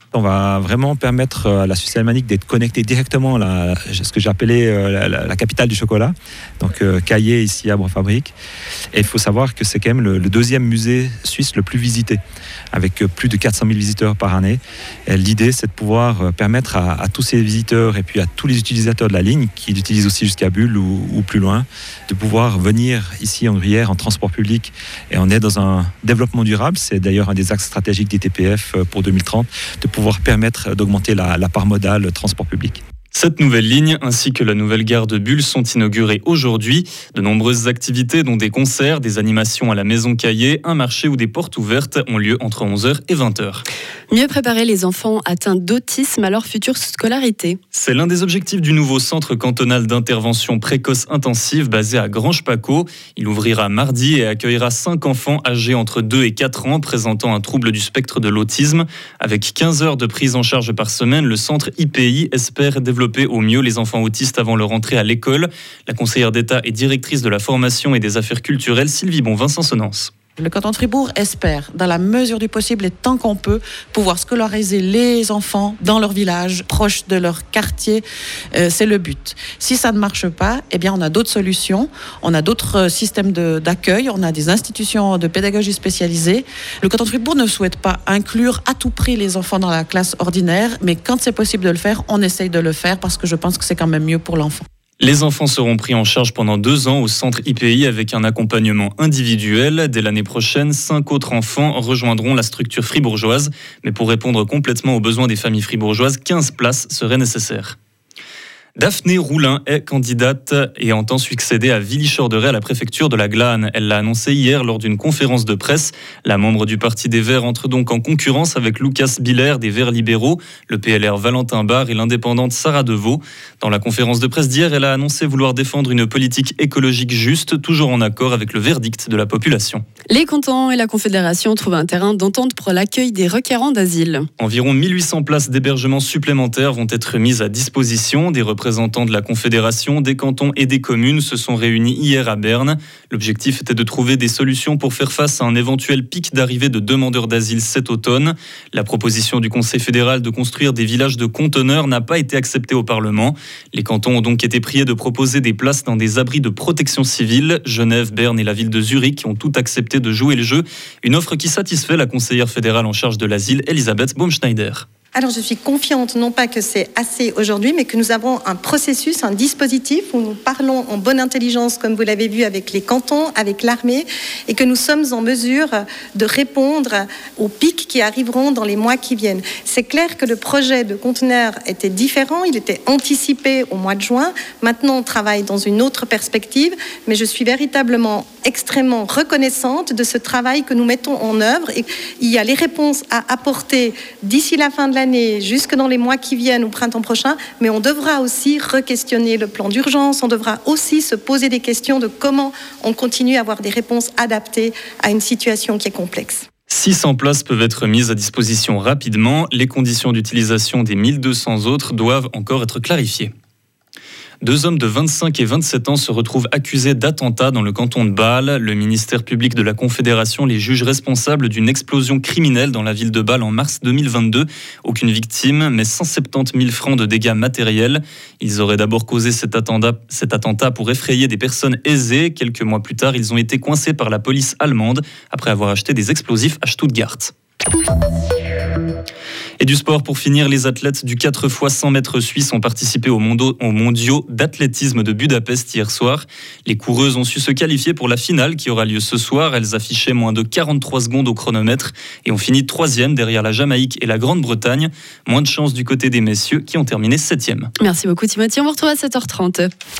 On va vraiment permettre à la Suisse alémanique d'être connectée directement à ce que j'ai appelé euh, la, capitale du chocolat, donc euh, Caillé ici à Bois-Fabrique. Et il faut savoir que c'est quand même le, deuxième musée suisse le plus visité, avec euh, plus de 400 000 visiteurs par année. L'idée, c'est de pouvoir permettre à, tous ces visiteurs et puis à tous les utilisateurs de la ligne, qui l'utilisent aussi jusqu'à Bulle ou, plus loin, de pouvoir venir ici en Gruyère en transport public. Et on est dans un développement durable, c'est d'ailleurs un des axes stratégiques des TPF pour 2030, de pouvoir permettre d'augmenter la, la part modale transport public. Cette nouvelle ligne ainsi que la nouvelle gare de Bulle sont inaugurées aujourd'hui. De nombreuses activités dont des concerts, des animations à la Maison Caillé, un marché ou des portes ouvertes ont lieu entre 11h et 20h. Mieux préparer les enfants atteints d'autisme à leur future scolarité. C'est l'un des objectifs du nouveau centre cantonal d'intervention précoce intensive basé à Grange-Paco. Il ouvrira mardi et accueillera 5 enfants âgés entre 2 et 4 ans présentant un trouble du spectre de l'autisme. Avec 15 heures de prise en charge par semaine, le centre IPI espère développer au mieux les enfants autistes avant leur entrée à l'école. La conseillère d'État et directrice de la formation et des affaires culturelles, Sylvie Bon-Vincent Sonnance. Le canton de Fribourg espère, dans la mesure du possible et tant qu'on peut, pouvoir scolariser les enfants dans leur village, proche de leur quartier. Euh, c'est le but. Si ça ne marche pas, eh bien, on a d'autres solutions. On a d'autres euh, systèmes d'accueil. On a des institutions de pédagogie spécialisées. Le canton de Fribourg ne souhaite pas inclure à tout prix les enfants dans la classe ordinaire, mais quand c'est possible de le faire, on essaye de le faire parce que je pense que c'est quand même mieux pour l'enfant. Les enfants seront pris en charge pendant deux ans au centre IPI avec un accompagnement individuel. Dès l'année prochaine, cinq autres enfants rejoindront la structure fribourgeoise. Mais pour répondre complètement aux besoins des familles fribourgeoises, 15 places seraient nécessaires. Daphné Roulin est candidate et entend succéder à Willy Chorderet à la préfecture de la Glane. Elle l'a annoncé hier lors d'une conférence de presse. La membre du Parti des Verts entre donc en concurrence avec Lucas Biller des Verts libéraux, le PLR Valentin Barre et l'indépendante Sarah Deveau. Dans la conférence de presse d'hier, elle a annoncé vouloir défendre une politique écologique juste, toujours en accord avec le verdict de la population. Les cantons et la Confédération trouvent un terrain d'entente pour l'accueil des requérants d'asile. Environ 1800 places d'hébergement supplémentaires vont être mises à disposition des représentants représentants de la Confédération, des cantons et des communes se sont réunis hier à Berne. L'objectif était de trouver des solutions pour faire face à un éventuel pic d'arrivée de demandeurs d'asile cet automne. La proposition du Conseil fédéral de construire des villages de conteneurs n'a pas été acceptée au Parlement. Les cantons ont donc été priés de proposer des places dans des abris de protection civile. Genève, Berne et la ville de Zurich ont tout accepté de jouer le jeu. Une offre qui satisfait la conseillère fédérale en charge de l'asile, Elisabeth Baumschneider. Alors je suis confiante, non pas que c'est assez aujourd'hui, mais que nous avons un processus, un dispositif où nous parlons en bonne intelligence, comme vous l'avez vu, avec les cantons, avec l'armée, et que nous sommes en mesure de répondre aux pics qui arriveront dans les mois qui viennent. C'est clair que le projet de conteneur était différent, il était anticipé au mois de juin. Maintenant, on travaille dans une autre perspective, mais je suis véritablement extrêmement reconnaissante de ce travail que nous mettons en œuvre. Et il y a les réponses à apporter d'ici la fin de l'année jusque dans les mois qui viennent ou printemps prochain, mais on devra aussi re-questionner le plan d'urgence, on devra aussi se poser des questions de comment on continue à avoir des réponses adaptées à une situation qui est complexe. 600 places peuvent être mises à disposition rapidement. Les conditions d'utilisation des 1200 autres doivent encore être clarifiées. Deux hommes de 25 et 27 ans se retrouvent accusés d'attentat dans le canton de Bâle. Le ministère public de la Confédération les juge responsables d'une explosion criminelle dans la ville de Bâle en mars 2022. Aucune victime, mais 170 000 francs de dégâts matériels. Ils auraient d'abord causé cet attentat, cet attentat pour effrayer des personnes aisées. Quelques mois plus tard, ils ont été coincés par la police allemande après avoir acheté des explosifs à Stuttgart. Et du sport pour finir, les athlètes du 4 x 100 mètres suisse ont participé aux, mondiaux d'athlétisme de Budapest hier soir. Les coureuses ont su se qualifier pour la finale qui aura lieu ce soir. Elles affichaient moins de 43 secondes au chronomètre et ont fini troisième derrière la Jamaïque et la Grande-Bretagne. Moins de chance du côté des messieurs qui ont terminé septième. Merci beaucoup Timothy, on vous retrouve à 7h30.